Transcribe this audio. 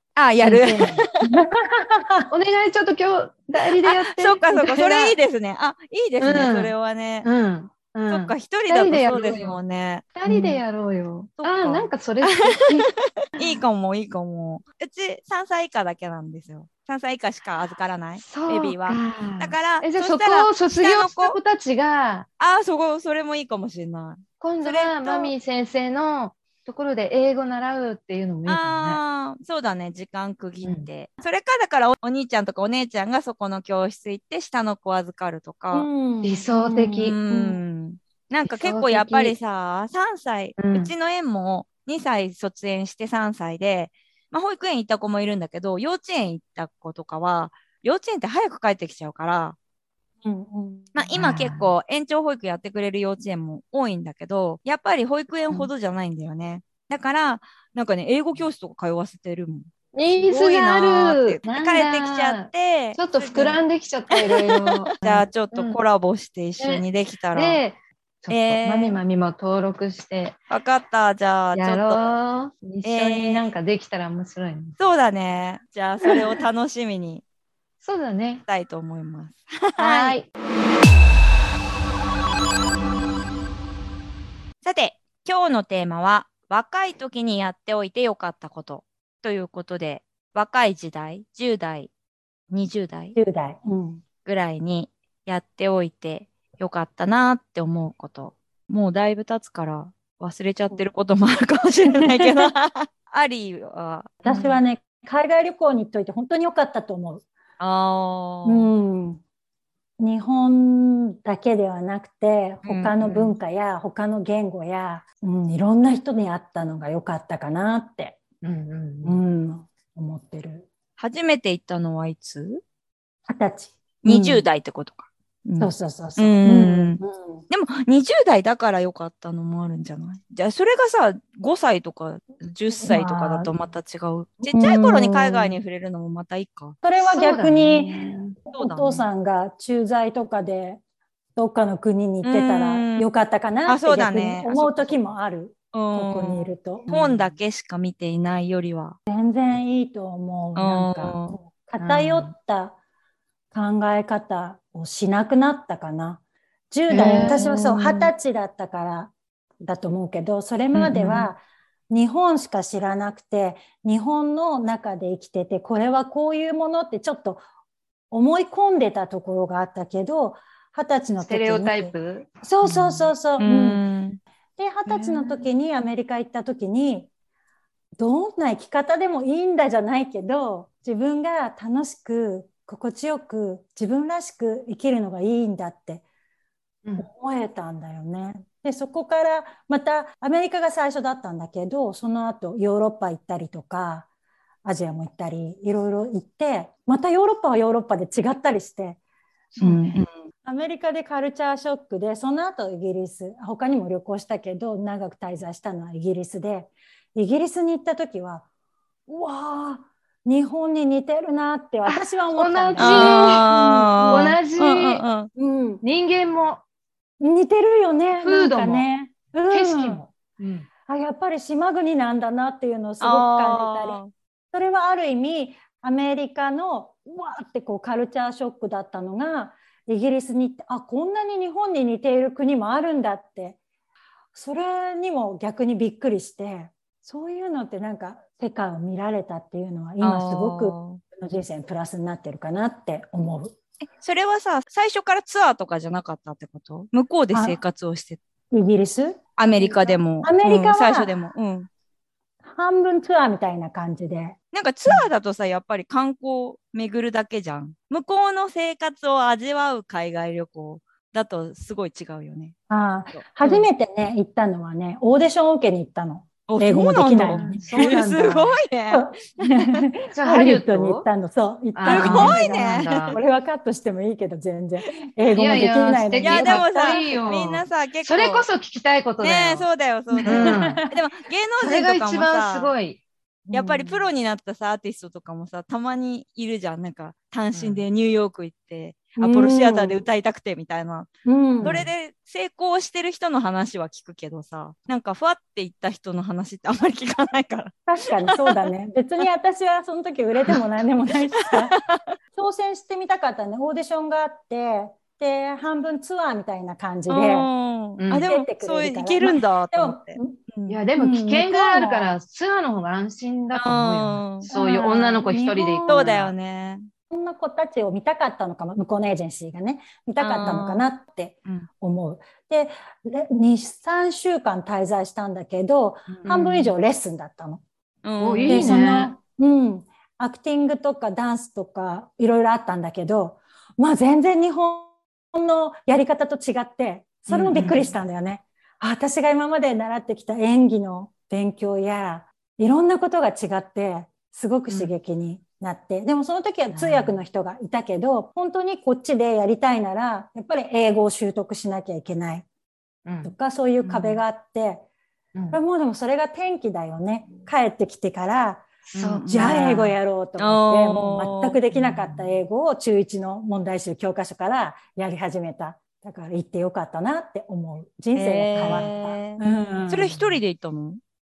あ、や る。 お願いちょっと今日代理でやって。そうかそうか、みたそいなれいいですね。あ、いいですね、うんそれはね。うん。うんそっか、一人だ二人でとやそろううよですもんね。二人でやろうよ。うんそっああ、かなんかそれ素敵いいかも、いいかも。うち3歳以下だけなんですよ。3歳以下しか預からない。そうベビーはかだから、えじゃあそそしたらこを卒業した子たちが、ああ、そこ、それもいいかもしれない。今度それはとマミー先生のところで英語習うっていうのもいいかああー、そうだね、時間区切って。それか、だからお、お兄ちゃんとかお姉ちゃんがそこの教室行って、下の子預かるとか。ん理想的ううんんなんか理想的結構やっぱりさ、3歳、ううんちの園も2歳卒園して3歳で、まあ、保育園行った子もいるんだけど、幼稚園行った子とかは、幼稚園って早く帰ってきちゃうから、まあ、あ今ー結構延長保育やってくれる幼稚園も多いんだけど、やっぱり保育園ほどじゃないんだよね。だから、なんかね、英語教室とか通わせてるもん。な。ニーすごズいがなあーってる。帰なっんてだきちゃって。。ちょっと膨らんできちゃった、いろいろじゃあちょっとコララボして一緒にできたら。で、ちょっと、えーマミマミも登録して、わかった。じゃあ、ちょやっと。ろう。一緒になんかできたら面白いね。そうだね。じゃあ、それを楽しみにそうだねし。たいと思います。 はーい。さて、今日のテーマは、若い時にやっておいてよかったことということで、若い時代、10代、20代10代。うんぐらいにやっておいてよかったなって思うこと。もうだいぶ経つから忘れちゃってることもあるかもしれないけ ど、アリーは。私はね、海外旅行に行っといて本当に良かったと思う。あーうん、日本だけではなくてうん他の文化や他の言語や、うんいろんな人に会ったのが良かったかなって、うんうんううんん、思ってる初めて行ったのはいつ二十歳 ?20、代ってことか。うんうんそうそうそうそう、うんうんでも20代だから良かったのもあるんじゃないじゃあそれがさ5歳とか10歳とかだとまた違う。ちっちゃい頃に海外に触れるのもまたいいか。それは逆に、そうおだね父さんが駐在とかでどっかの国に行ってたうんら良かったかなあってそうだ逆ねに思う時もあるここにいうんると。本だけしか見ていないよりは。全然いいと思う。なんか偏った考え方をしなくなったかな。10へ代、ー私はそう、20歳だったからだと思うけど、それまでうんは日本しか知らなくて、日本の中で生きてて、これはこういうものってちょっと思い込んでたところがあったけど、20歳のス時に。テレオタイプそうそうそうそう。ううんん。で、二十歳の時にアメリカ行った時に、どんな生き方でもいいんだじゃないけど、自分が楽しく、心地よく、自分らしく生きるのがいいんだってうん思えたんだよね。で、そこから、またアメリカが最初だったんだけど、その後ヨーロッパ行ったりとか、アジアも行ったり、いろいろ行って、またヨーロッパはヨーロッパで違ったりして、うんアメリカでカルチャーショックで、その後イギリス、他にも旅行したけど、長く滞在したのはイギリスで、イギリスに行った時は、うわー、日本に似てるなって私は思ったんだよ。あー同じうんうんうんうん、人間も似てるよね、風土なもんかね、うん景色も。あ。やっぱり島国なんだなっていうのをすごく感じたりあーそれはある意味アメリカのうわーってこうカルチャーショックだったのがイギリスに行ってあこんなに日本に似ている国もあるんだってそれにも逆にびっくりしてそういうのってなんか世界を見られたっていうのは今すごくあー自分の人生にプラスになってるかなって思う。えそれはさ、最初からツアーとかじゃなかったってこと向こうで生活をして、イギリスアメリカでも。アメリカはうん最初でも。うん。半分ツアーみたいな感じでなんかツアーだとさ、やっぱり観光巡るだけじゃん。向こうの生活を味わう海外旅行だとすごい違うよね。あー初て、めてね、行ったのはねオーディションを受けに行ったの。お英語もできないのそうにそうなんだんだすごいね。じゃあハハリリウウッッドドにに行行っったたの、そう、行ったあーの。すごいね これはカットしてもいいけど、全然。英語もできないのに。いや、でもかっこさ、いいよみんなさ、結構。それこそ聞きたいことだよ。ねえ、そうだよ、そうだうよ。んでも、そ芸れ能が人とか一も番すさ、ごい。やっぱりプロに、になったさ、アーティストとかもさ、たまにいるじゃん。なんか、単身でニューヨーク行って、アポロシアターで歌いたくてみたいな。うん、それで成功してる人の話は聞くけどさ、なんかふわっていった人の話ってあんまり聞かない から。確かにそうだ ね。別に私はその時売れても何でもないしさ。挑戦してみたかったね。オーディションがあって、で、半分ツアーみたいな感じで。うんあ、で出もて、くれるかそうらいけるんだでと思もって。、いや、でも危険があるから、ツアーの方が安心だと思ううよ。んそういう女の子一人で行く。そうだよ。ね。そんな子たちを見たかったのかも、向こうのエージェンシーがね、見たかったのかなってうん思う。で、で2、3週間滞在したんだけど、半分以上レッスンだったの。うんおいいで、ねその、うん、アクティングとかダンスとかいろいろあったんだけど、まあ全然日本のやり方と違って、それもびっくりしたんだよね。あ私が今まで習ってきた演技の勉強や、いろんなことが違って、すごく刺激になって、でもその時は通訳の人がいたけど、本当にこっちでやりたいなら、やっぱり英語を習得しなきゃいけないうんとか、そういう壁があって、うんこれもうでもそれが転機だよね。帰ってきてから、そう。じゃあ英語やろうと思っおーて、もう全くできなかった英語を中1の問題集教科書からやり始めた。だから行ってよかったなって思う。人生が変わへった。うんそれ一人で行ったの